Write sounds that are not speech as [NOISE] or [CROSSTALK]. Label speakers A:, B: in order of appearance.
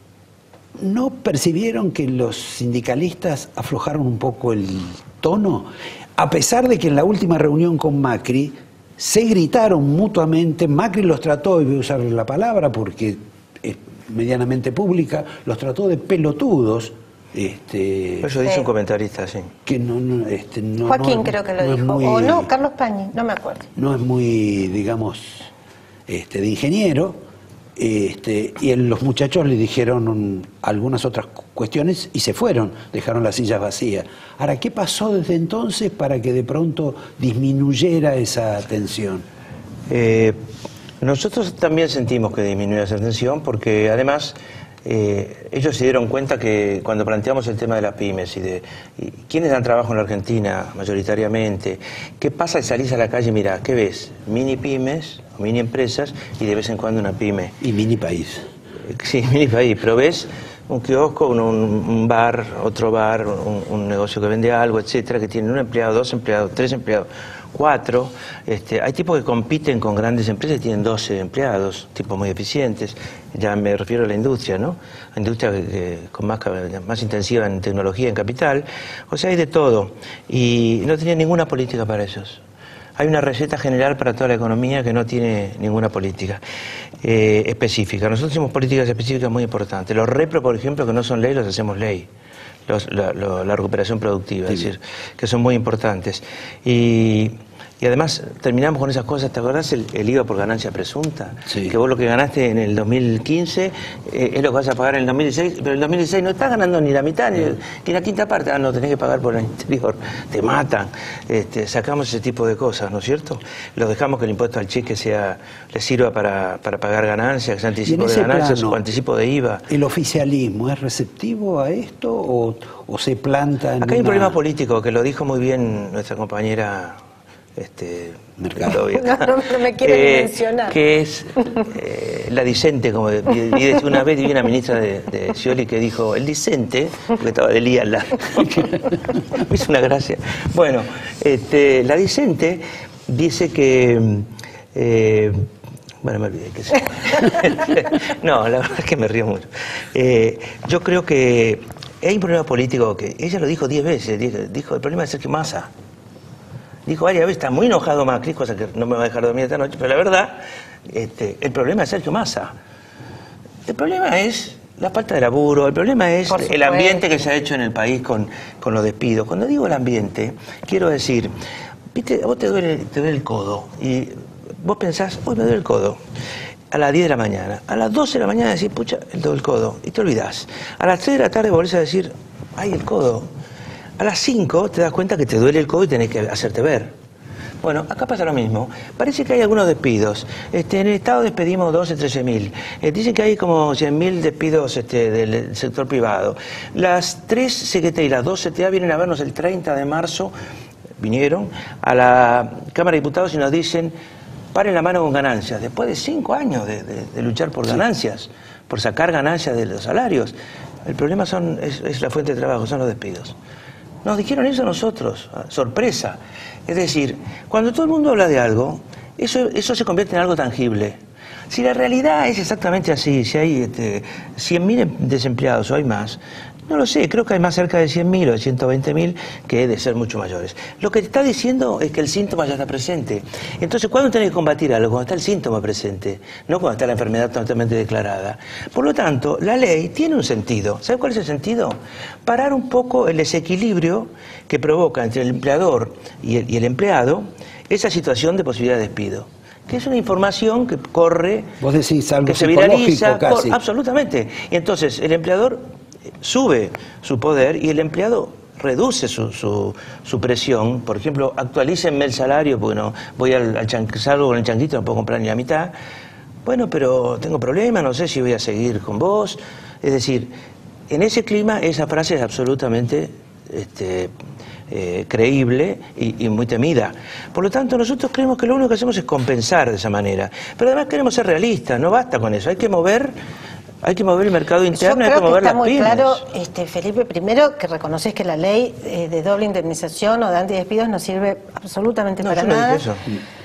A: ¿No percibieron que los sindicalistas aflojaron un poco el tono? A pesar de que en la última reunión con Macri se gritaron mutuamente, Macri los trató, y voy a usar la palabra porque es medianamente pública, los trató de pelotudos. Este,
B: Eso dice
C: Sí.
B: un comentarista, sí.
A: que no, no, este, no-
C: Joaquín
A: no-
C: creo que lo dijo.
A: muy-
C: O no, Carlos Pañi, no me acuerdo.
A: no es muy, digamos, este, de ingeniero, este, y el- los muchachos le dijeron un- algunas otras cu- cuestiones y se fueron, dejaron las sillas vacías. Ahora, ¿qué pasó desde entonces para que de pronto disminuyera esa tensión?
B: Eh, nosotros también sentimos que disminuyó esa tensión porque además eh, ellos se dieron cuenta que cuando planteamos el tema de las pymes y de y quiénes dan trabajo en la Argentina mayoritariamente, qué pasa si salís a la calle, mira, ¿qué ves? Mini pymes mini empresas y de vez en cuando una pyme.
A: Y mini país.
B: Sí, mini país, pero ves un kiosco, un, un- un bar, otro bar, un, un negocio que vende algo, etcétera, que tiene un empleado, dos empleados, tres empleados, cuatro. Este, hay tipos que compiten con grandes empresas y tienen 12 empleados, tipos muy eficientes. Ya me refiero a la industria, ¿no? La industria que- que con más, más intensiva en tecnología, en capital. O sea, hay de todo. Y no tenía ninguna política para esos. Hay una receta general para toda la economía que no tiene ninguna política eh, específica. Nosotros hacemos políticas específicas muy importantes. Los repro, por ejemplo, que no son ley, los hacemos ley. Los- la, lo- la recuperación productiva, es decir, que son muy importantes. Y, y además terminamos con esas cosas, ¿te acordás el, el IVA por ganancia presunta?
A: Sí.
B: Que vos lo que ganaste en el 2015 eh, es lo que vas a pagar en el 2016, pero en el 2016 no estás ganando ni la mitad, ni, ni la quinta parte, ah, no tenés que pagar por el interior, te matan. Este, sacamos ese tipo de cosas, ¿no es cierto? Los dejamos que el impuesto al cheque sea, le sirva para, para pagar ganancias, que sea anticipo de ganancias
A: plano,
B: o anticipo de IVA.
A: ¿El oficialismo es receptivo a esto o, o se planta en
B: Acá hay un problema político que lo dijo muy bien nuestra compañera este,
A: Mercado. [LAUGHS]
C: No, no me ni mencionar.
B: Que es eh, la disente, como una vez vi una ministra de, de Scioli que dijo el disente, porque estaba de Lía lado. [LAUGHS] Me hizo una gracia. Bueno, este, la disente dice que. eh, bueno, me olvidé que sé. [LAUGHS] No, la verdad es que me río mucho. Eh, yo creo que hay un problema político que ella lo dijo diez veces. Dijo, dijo, el problema es Sergio Massa. Dijo varias veces, está muy enojado Macri, cosa que no me va a dejar dormir esta noche, pero la verdad, este, el problema es Sergio Massa. El problema es la falta de laburo, el problema es el ambiente que se ha hecho en el país con, con los despidos. Cuando digo el ambiente, quiero decir, viste, a vos te duele, te duele el codo y vos pensás, hoy me duele el codo. A las 10 de la mañana, a las 12 de la mañana decís, pucha, el del codo, y te olvidás. A las 3 de la tarde volvés a decir, ay, el codo. A las 5 te das cuenta que te duele el codo y tenés que hacerte ver. Bueno, acá pasa lo mismo. Parece que hay algunos despidos. Este, en el Estado despedimos 12, 13 mil. Eh, dicen que hay como 100 mil despidos este, del sector privado. Las tres CGT y las dos CTA vienen a vernos el 30 de marzo, vinieron a la Cámara de Diputados y nos dicen, paren la mano con ganancias. Después de cinco años de, de- de luchar por ganancias, por sacar ganancias de los salarios. El problema son, es, es la fuente de trabajo, son los despidos. Nos dijeron eso a nosotros, ah, sorpresa. Es decir, cuando todo el mundo habla de algo, eso, eso se convierte en algo tangible. Si la realidad es exactamente así, si hay este, 100.000 desempleados o hay más, no lo sé, creo que hay más cerca de 100.000 o de 120.000 que de ser mucho mayores. Lo que está diciendo es que el síntoma ya está presente. Entonces, ¿cuándo tenés que combatir algo? Cuando está el síntoma presente, no cuando está la enfermedad totalmente declarada. Por lo tanto, la ley tiene un sentido. ¿Sabe cuál es el sentido? Parar un poco el desequilibrio que provoca entre el empleador y el, y el empleado esa situación de posibilidad de despido. Que es una información que corre,
A: Vos decís algo
B: que se viraliza,
A: casi.
B: cor- absolutamente. Y entonces el empleador sube su poder y el empleado reduce su, su, presión. Por ejemplo, actualícenme el salario, porque no voy al, al salgo con el chanquito, no puedo comprar ni la mitad. Bueno, pero tengo problemas, no sé si voy a seguir con vos. Es decir, en ese clima esa frase es absolutamente este, eh, creíble y muy temida. Por lo tanto, nosotros creemos que lo único que hacemos es compensar de esa manera. Pero además queremos ser realistas, no basta con eso. Hay que mover, hay que mover el mercado
C: Yo
B: interno, hay que
C: creo que
B: mover
C: está
B: las
C: muy
B: pymes.
C: claro, este, Felipe, primero que reconoces que la ley eh, de doble indemnización o de antidespidos no sirve absolutamente
B: No,
C: para
B: yo no
C: nada.
B: dije eso.